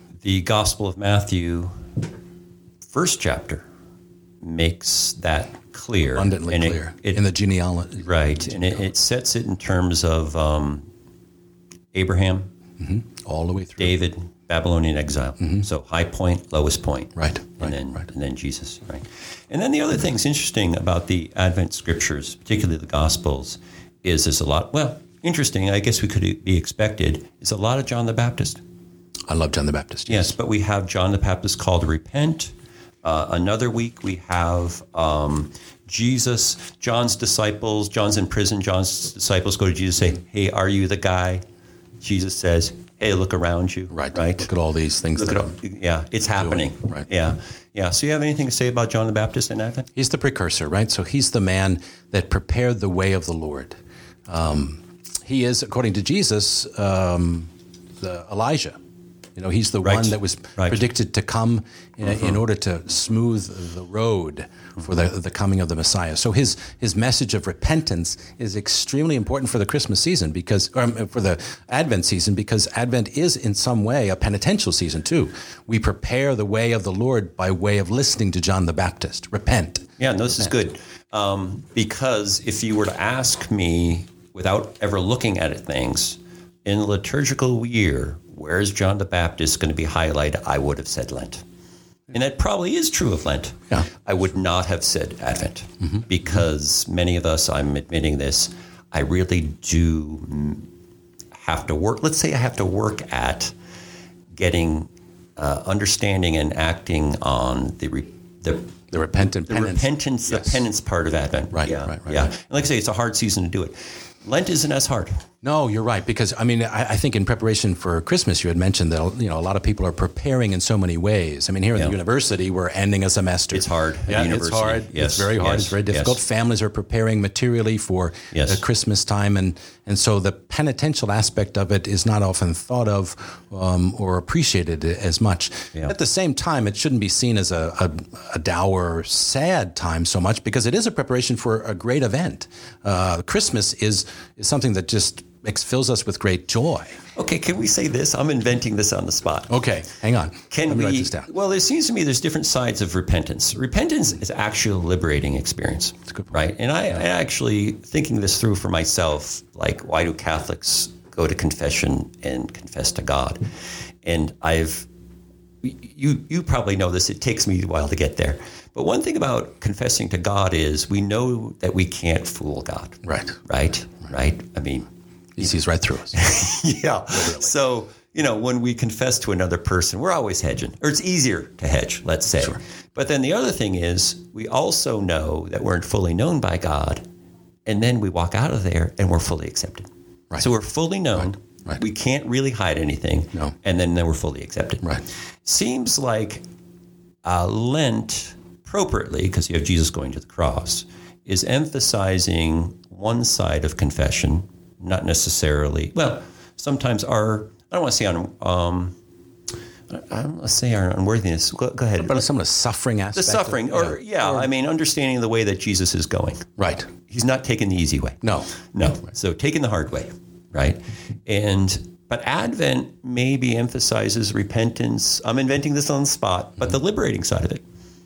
the Gospel of Matthew, first chapter, makes that clear Abundantly And it- clear it- in the genealogy. Right, and it, it sets it in terms of um, Abraham, all the way through. David, Babylonian exile. So high point, lowest point. Mm-hmm. Right, and right, then right. and then Jesus. Right, and then the other thing's interesting about the Advent scriptures, particularly the Gospels, is there's a lot. Well, interesting. I guess we could e, be expected. Is a lot of John the Baptist. I love John the Baptist. Yes, but we have John the Baptist called to repent. Uh, another week we have um, Jesus, John's disciples. John's in prison. John's disciples go to Jesus and say, "Hey, are you the guy?" Jesus says, hey, look around you. Right. Right. Look at all these things. Look that at all, yeah, it's happening. Right. Yeah. Yeah. So you have anything to say about John the Baptist in Advent? He's the precursor, right? So he's the man that prepared the way of the Lord. Um, he is, according to Jesus, um, the Elijah. You know, he's the Right. one that was Right. Mm-hmm. predicted to come in, in order to smooth the road for the, the coming of the Messiah. So his his message of repentance is extremely important for the Christmas season because, or um, for the Advent season, because Advent is in some way a penitential season too. We prepare the way of the Lord by way of listening to John the Baptist. Repent. Yeah, no, this is good. Um, because if you were to ask me without ever looking at it, things in the liturgical year, where is John the Baptist going to be highlighted? I would have said Lent. And that probably is true of Lent. Yeah. I would not have said Advent because many of us, I'm admitting this, I really do mm, have to work. Let's say I have to work at getting uh, understanding and acting on the, re- the The repentant the penance. repentance, Yes. the penance part of Advent. Right, Yeah. right, right, Yeah. right. And like I say, it's a hard season to do it. Lent isn't as hard. No, you're right because I mean I, I think in preparation for Christmas you had mentioned that you know a lot of people are preparing in so many ways. I mean here at Yeah. the university we're ending a semester. It's hard at Yeah, it's university. hard. Yes, It's very hard. yes, it's very difficult. yes. Families are preparing materially for Yes. the Christmas time, and and so the penitential aspect of it is not often thought of um, or appreciated as much. Yeah. At the same time, it shouldn't be seen as a, a, a dour, sad time so much because it is a preparation for a great event. Uh, Christmas is, is something that just makes, fills us with great joy. Okay, can we say this? I'm inventing this on the spot. Okay, hang on. Can Let me we? write this down. Well, it seems to me there's different sides of repentance. Repentance is actually a liberating experience, good point. right? And I, I actually thinking this through for myself, like why do Catholics go to confession and confess to God? And I've you you probably know this. It takes me a while to get there. But one thing about confessing to God is we know that we can't fool God. Right. Right. Right. I mean, He sees right through us. yeah. Oh, So, you know, when we confess to another person, we're always hedging, or it's easier to hedge, let's say. But then the other thing is, we also know that we're fully known by God, and then we walk out of there and we're fully accepted. Right. So we're fully known. Right, right. We can't really hide anything. No. And then, then we're fully accepted. Right. Seems like uh, Lent, appropriately, because you have Jesus going to the cross, is emphasizing one side of confession, not necessarily. Well, sometimes our I don't want to say on um, I don't want to say our unworthiness. Go, go ahead. But some of the suffering the aspect. of- suffering, or yeah, I mean, understanding the way that Jesus is going. Right. He's not taking the easy way. No. No. So taking the hard way, right? And but Advent maybe emphasizes repentance. I'm inventing this on the spot, but the liberating side of it.